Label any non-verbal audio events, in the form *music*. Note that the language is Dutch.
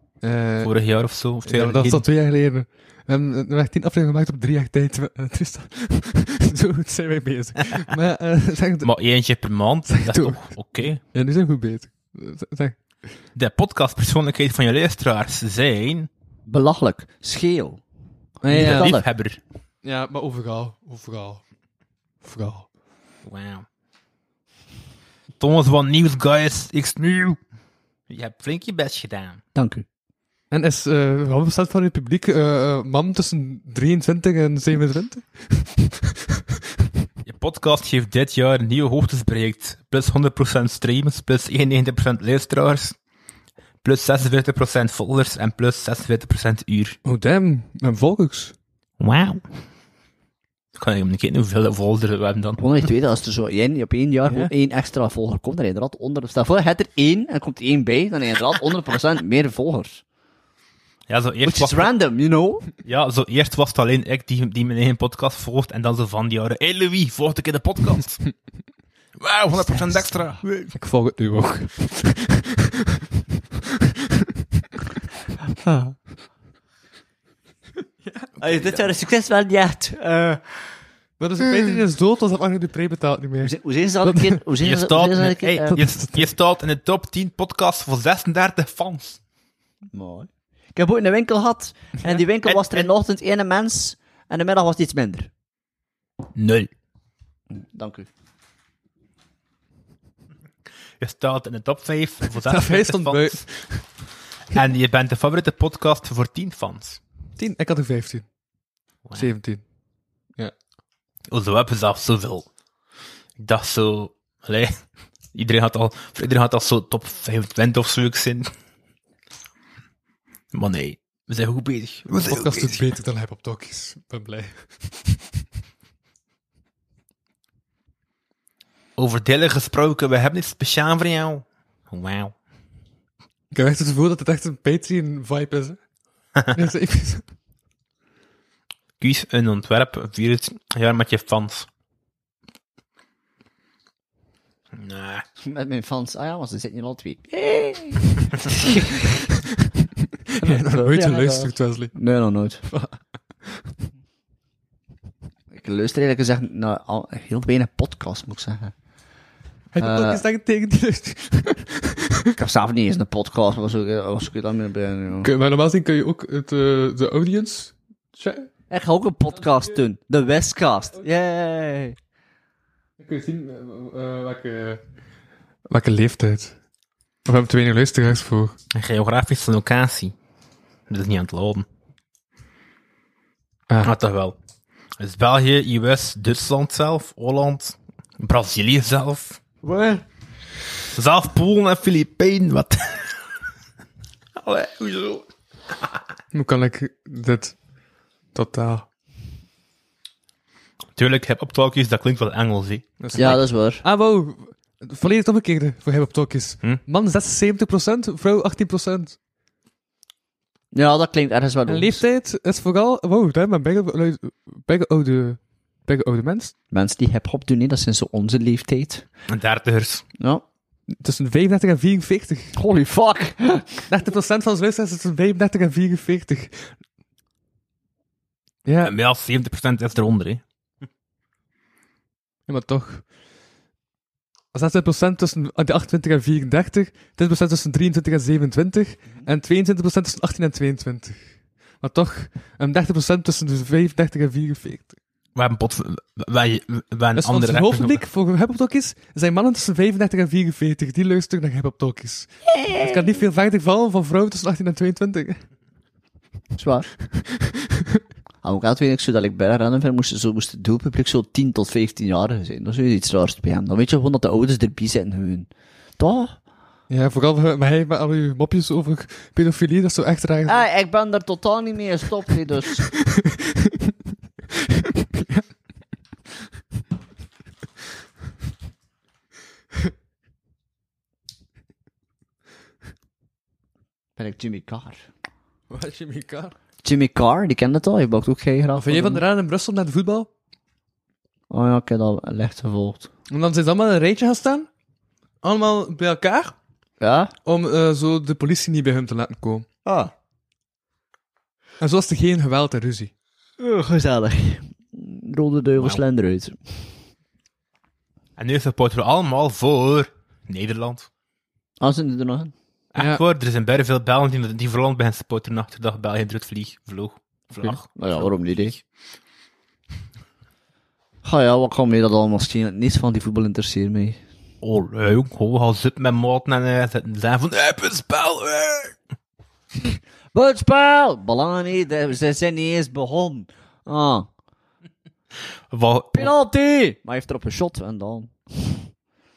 Eh vorig jaar of zo? Of twee Ja, jaar dat is al geleden? twee jaar geleden. We hebben eh, we hebben tien afleveringen gemaakt op drie jaar tijd. We- eh, Tristan, *laughs* zo goed zijn wij *laughs* bezig. maar eh, zeg het- Maar eentje per maand. Dat is toe. toch oké. ja, nu zijn we goed bezig. Eh, Zeg, De podcastpersoonlijkheid van je luisteraars zijn... Belachelijk. Scheel. de Belachelijk. liefhebber. ja, maar overal. Overal. Overal. Wauw. Thomas van Nieuws, guys. Ik nieuw. Je hebt flink je best gedaan. Dank u. En is eh wat bestaat van het publiek eh, eh, man tussen 23 en 27? Je podcast heeft dit jaar nieuwe hoogtes bereikt. Plus 100% streams, plus 91% luisteraars, plus 46% followers en plus 46% uur. Oh damn, en volgens. Wauw. Ik kan even kijken hoeveel followers we hebben dan. 102, als er zo één, op één jaar gewoon Ja. één extra volger komt, dan inderdaad onder... Stel voor, je hebt er één, en er komt één bij, dan *laughs* inderdaad 100% meer volgers. Ja, zo eerst, Which is was, random, you know? ja, zo eerst was het alleen ik die, die mijn eigen podcast volgt en dan zo van die jaren. Hey Louis, volgt ik in de *laughs* podcast? Wauw, 100% extra. Ik volg het nu ook. Ah. dit jaar een succes wel niet echt. Eh, Maar dus Peter is dood, als dat Arno de Pre betaalt niet meer. Hoe zijn ze al een keer... Hoe zijn Je ze hoe staat, zijn ze al een in, keer... hey, eh, je, je staat in de top 10 podcast voor 36 fans. Mooi. Ik heb ooit een winkel gehad, en die winkel En- was er in de en- ochtend één mens, en de middag was het iets minder. Nul. Dank u. je staat in de top 5 *laughs* voor Dat hij 56 stond fans. *laughs* En je bent de favoriete podcast voor 10 fans. 10, ik had er 15. Wow. 17. Hoezo hebben ze zelfs zoveel? Ik dacht zo... Allee, *laughs* iedereen had al, voor iedereen had al zo top 25 of zo, ik zin. Maar nee, we zijn goed bezig. We De zijn goed podcast doet bezig. beter dan hij op Talkies. Ik ben blij. Over delen gesproken, we hebben iets speciaal voor jou. Wauw. Ik heb echt het gevoel dat het echt een Patreon-vibe *laughs* is. hè. Deze episode. Kies een ontwerp vier het jaar met je fans. Nee. *laughs* *laughs* Met mijn fans. Ah ja, want ze zitten hier al *laughs* twee. Ik heb nog nooit Ja, geluisterd, Wesley. Nee, nog nooit. *laughs* ik luister eigenlijk gezegd naar al, heel weinig podcasts, moet ik zeggen. Hij Eh. doet ook eens tegen tegen die luistert. Ik heb zelf niet eens een podcast, was ook, was ook dan meer bij. joh. Kun- Maar normaal gezien kun je ook het, eh, de audience checken. Ik ga ook een podcast doen. De Westcast. Yay! Dan kun je zien eh, eh, welke, welke leeftijd. We hebben te weinig luisteraars voor. Een geografische locatie. Dat is niet aan het lopen. Ah. Maar toch wel. Dus België, US, Duitsland zelf, Holland, Brazilië zelf. Waar? Zelf Polen en Filipijnen, wat? *laughs* Allee, hoezo? Hoe kan ik dit totaal... Tuurlijk, heb op talkies, dat klinkt wel Engels, hè. Ja, dat is waar. Ah, wow. Volledig het omgekeerde voor hem op Talkies. Hm? Man 76%, vrouw 18%. Ja, dat klinkt ergens wel. En leeftijd is vooral... Wow, daar hebben we bijna- bijna oude, bijna oude mensen. Mensen die hip-hop doen, hè, dat zijn zo onze leeftijd. En dertigers. Ja. Tussen 35 en 44. 30% Holy fuck! van zijn luisteraars is tussen 35 en 44. Ja, En meer dan 70% is eronder, hè. Ja, maar toch. 60% tussen ah, de 28 en 34, 20% tussen 23 en 27 en 22% tussen 18 en 22. Maar toch, een 30% tussen de 35 en 44. We hebben pot... We, we, we- we een Dus andere onze rappers nog- hoofdpubliek voor Heb op Talkies zijn mannen tussen 35 en 44. Die luisteren naar Heb op Talkies. Het kan niet veel verder vallen van vrouwen tussen 18 en 22. Zwaar. Had ook altijd weet ik zo dat ik bij rennen vind, moest, zo moest het doelpubliek zo 10 tot 15-jarigen zijn. Dat is weer iets raars bij hem. Dan weet je gewoon dat de ouders erbij zitten gewoon. Toch? Ja, vooral met mij, met al uw mopjes over pedofilie, dat is zo echt raar. Ah, ik ben er totaal niet mee gestopt, hè, dus. Ben ik Jimmy Carr? Wat je Jimmy Carr, die kent het al, je maakt ook geen graag. Vind jij van de raar in Brussel naar de voetbal? Oh ja, ik heb dat licht gevolgd. En dan zijn ze allemaal in een rijtje gaan staan. Allemaal bij elkaar. Ja? Om eh, zo de politie niet bij hem te laten komen. Ah. En zo was er geen geweld en ruzie. gezellig. Rode duivel Wauw. slender uit. En nu supporten we allemaal voor Nederland. Ah, zijn die er nog in? Echt Ja. waar, er zijn bijna veel Belgen die, die vooral bij hen supporteren achter dag België eruit vlieg, vloog, vlag. Nou ja, waarom niet, hè? Ga ja, wat kan mij dat allemaal schelen? Niets van die voetbal interesseert mij. Oh, leuk, ho, al zit met maten en eh, zitten zijn van, heb een spel, eh." Buitenspel! Belangen niet, hè. ze zijn niet eens begonnen. Ah, Van, penalty! Maar hij heeft erop een shot en dan...